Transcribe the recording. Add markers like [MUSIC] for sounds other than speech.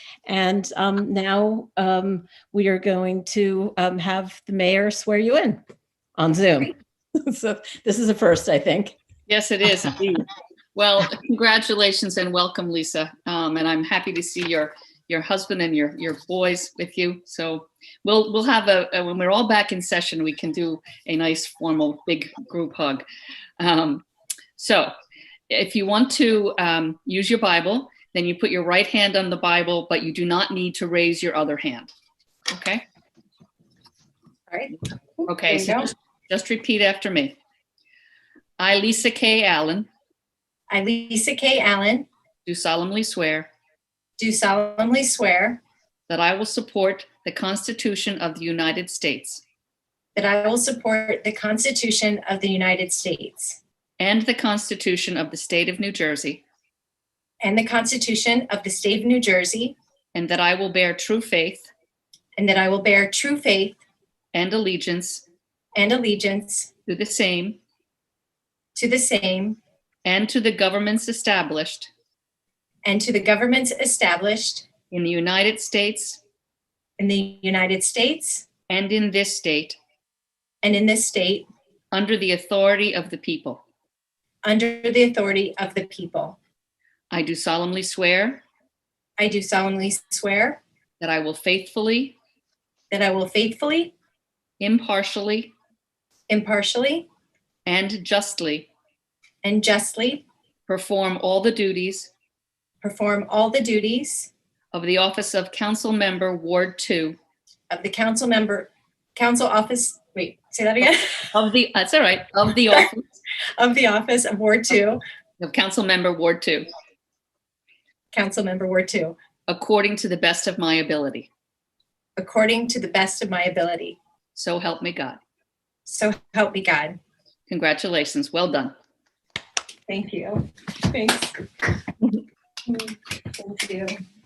And um, now um, we are going to um, have the mayor swear you in on Zoom. [LAUGHS] So this is a first, I think. [LAUGHS] Yes, it is. indeed. Well, congratulations and welcome, Lisa. Um, and I'm happy to see your, your husband and your, your boys with you. So we'll, we'll have a, a- when we're all back in session, we can do a nice formal big group hug. Um, so if you want to, um, use your Bible, then you put your right hand on the Bible, but you do not need to raise your other hand. Okay? All right. Okay, so There you go. just- just repeat after me. I, Lisa K. Allen, I, Lisa K. Allen, do solemnly swear do solemnly swear that I will support the Constitution of the United States that I will support the Constitution of the United States and the Constitution of the State of New Jersey, and the Constitution of the State of New Jersey, and that I will bear true faith and that I will bear true faith and allegiance and allegiance to the same to the same and to the governments established and to the governments established in the United States in the United States and in this state and in this state under the authority of the people. under the authority of the people. I do solemnly swear I do solemnly swear that I will faithfully, that I will faithfully, impartially, impartially, and justly and justly perform all the duties perform all the duties of the office of Council Member Ward 2 of the council member, council office, wait, say that again, [LAUGHS] Of the, that's all right, of the office of the office of Ward Two, of council member Ward Two, council member Ward Two, according to the best of my ability. according to the best of my ability. So help me God. So help me God. Congratulations, well done. Thank you. Thanks. Thank you.